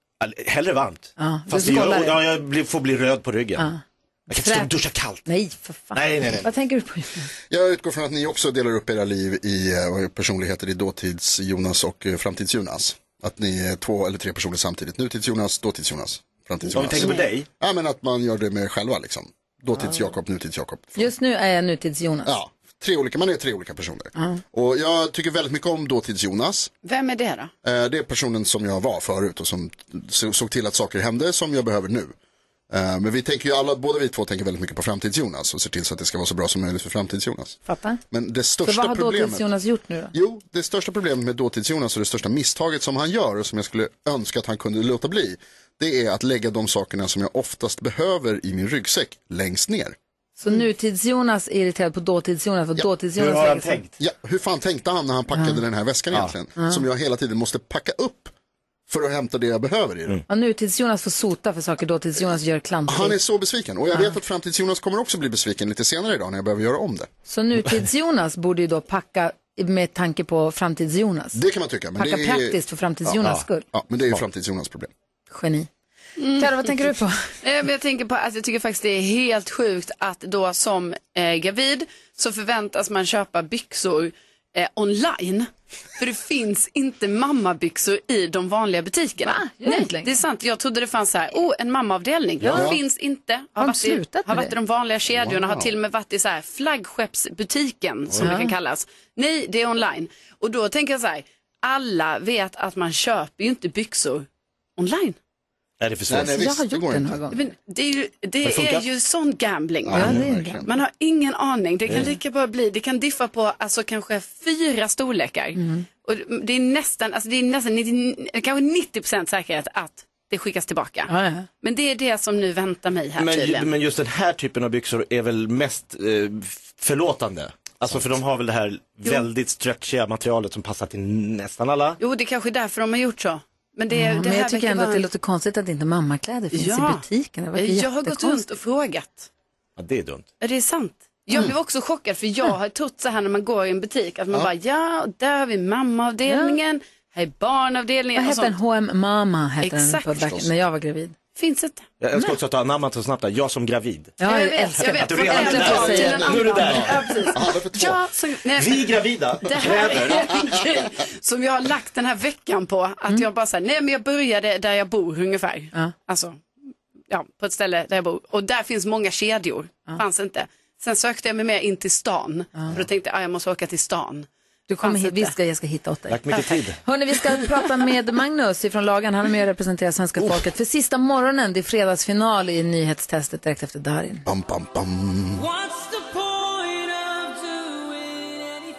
Eller- Hellre varmt. Ja, Fast du jag, skållar. ja, jag blir, får bli röd på ryggen. Ja. Jag kan inte stå och duscha kallt. Nej, för fan. Nej, nej, nej. Vad tänker du på? Jag utgår från att ni också delar upp era liv i eh, personligheter i dåtids-Jonas och eh, framtids-Jonas. Att ni är två eller tre personer samtidigt. Nutids-Jonas, dåtids-Jonas, framtids-Jonas. Om vi tänker på dig? Ja, men att man gör det med er själva liksom. Dåtids-Jakob, nutids-Jakob. Just nu är jag nutids-Jonas. Ja, tre olika, man är tre olika personer. Ja. Och jag tycker väldigt mycket om dåtids-Jonas. Vem är det då? Eh, Det är personen som jag var förut och som så- såg till att saker hände som jag behöver nu. Eh, Men vi tänker ju alla, båda vi två tänker väldigt mycket på framtids-Jonas och ser till så att det ska vara så bra som möjligt för framtids-Jonas. Fattar? Men det Så vad största har problemet, dåtids-Jonas gjort nu då? jo, det största problemet med dåtids-Jonas och det största misstaget som han gör och som jag skulle önska att han kunde låta bli, det är att lägga de sakerna som jag oftast behöver i min ryggsäck längst ner. Så Mm. nutids-Jonas är irriterad på dåtids-Jonas för dåtids-Jonas lägger sig- Ja, hur fan tänkte han när han packade den här väskan egentligen? Ja. Som jag hela tiden måste packa upp för att hämta det jag behöver i den. Ja, nutids-Jonas får sota för saker dåtids-Jonas gör klantigt. Han är så besviken och jag vet att Framtids-Jonas kommer också bli besviken lite senare idag när jag behöver göra om det. Så nutids-Jonas borde ju då packa med tanke på framtids-Jonas. Det kan man tycka. Men Packa det är... praktiskt för framtids-Jonas ja, Mm. skull. Ja, men det är ju Framtids-Jonas problem. Geni. Karo, vad tänker du på? Eh, men Jag tänker på att jag tycker faktiskt det är helt sjukt att då som eh, gravid så förväntas man köpa byxor eh, online. För det finns inte mammabyxor i de vanliga butikerna. Gör det Nej, inte längre? det är sant. Jag trodde det fanns så här, oh, en mammaavdelning. Ja. Det finns inte. Har de varit i, slutat har med varit i det? de vanliga kedjorna, har Wow. till och med varit i så här flaggskeppsbutiken som Oj. det kan kallas. Nej, det är online. Och då tänker jag så här, alla vet att man köper ju inte byxor online. Är det för svårt? Nej, nej, visst, det går inte. Men det är ju, Har det det är funkat? ju sån gambling. Ja, Ja, det är verkligen. gambling. Man har ingen aning. Det kan Nej. lika bra bli, det kan diffa på alltså, kanske fyra storlekar. Mm. Och det är nästan, alltså, det är nästan 90, kanske 90 säkerhet att det skickas tillbaka. Men det är det som nu väntar mig här Men, ju- tydligen. men just den här typen av byxor är väl mest eh, förlåtande? Alltså för de har väl det här väldigt stretchiga materialet som passar till nästan alla. Jo, det är kanske är därför de har gjort så. Men, det, Ja, det men här jag tycker verkar ändå att vara det en- låter konstigt att inte mammakläder finns Ja. i butikerna. Det verkar Jag har gått jättekonstigt. runt och frågat. Ja, det är dumt. Är det sant? Jag blev också chockad för jag har trott så här när man går i en butik att man Ja. bara ja, och där har vi mammaavdelningen, här är barnavdelningen Vad och hette den? sånt. H&M Mama hette den Alltså- Exakt. på back, Förstås. när jag var gravid. Finns inte. Jag älskar också att du har anammat så snabbt där, jag som gravid. Ja, jag älskar Att du det. redan Äntligen får jag där, säga till det. nu är du Ja, där. precis. Alla för två. Ja, som, nej, men- Vi gravida det här är kräver. en grej som jag har lagt den Mm. här veckan på. Att jag bara säger nej men jag började där jag bor ungefär. Alltså, ja, på ett ställe där jag bor och där finns många kedjor. Fanns inte. Sen sökte jag mig mer in till stan. För då tänkte jag, ah, jag måste åka till stan. Du kommer hit, vi ska, jag ska hitta åt dig. Tack mycket tid. Hörni, vi ska prata med Magnus från Lagan. Han är med och representerar svenska Oh. folket. För sista morgonen, det är fredagsfinal i nyhetstestet direkt efter Darin. Bam, bam, bam.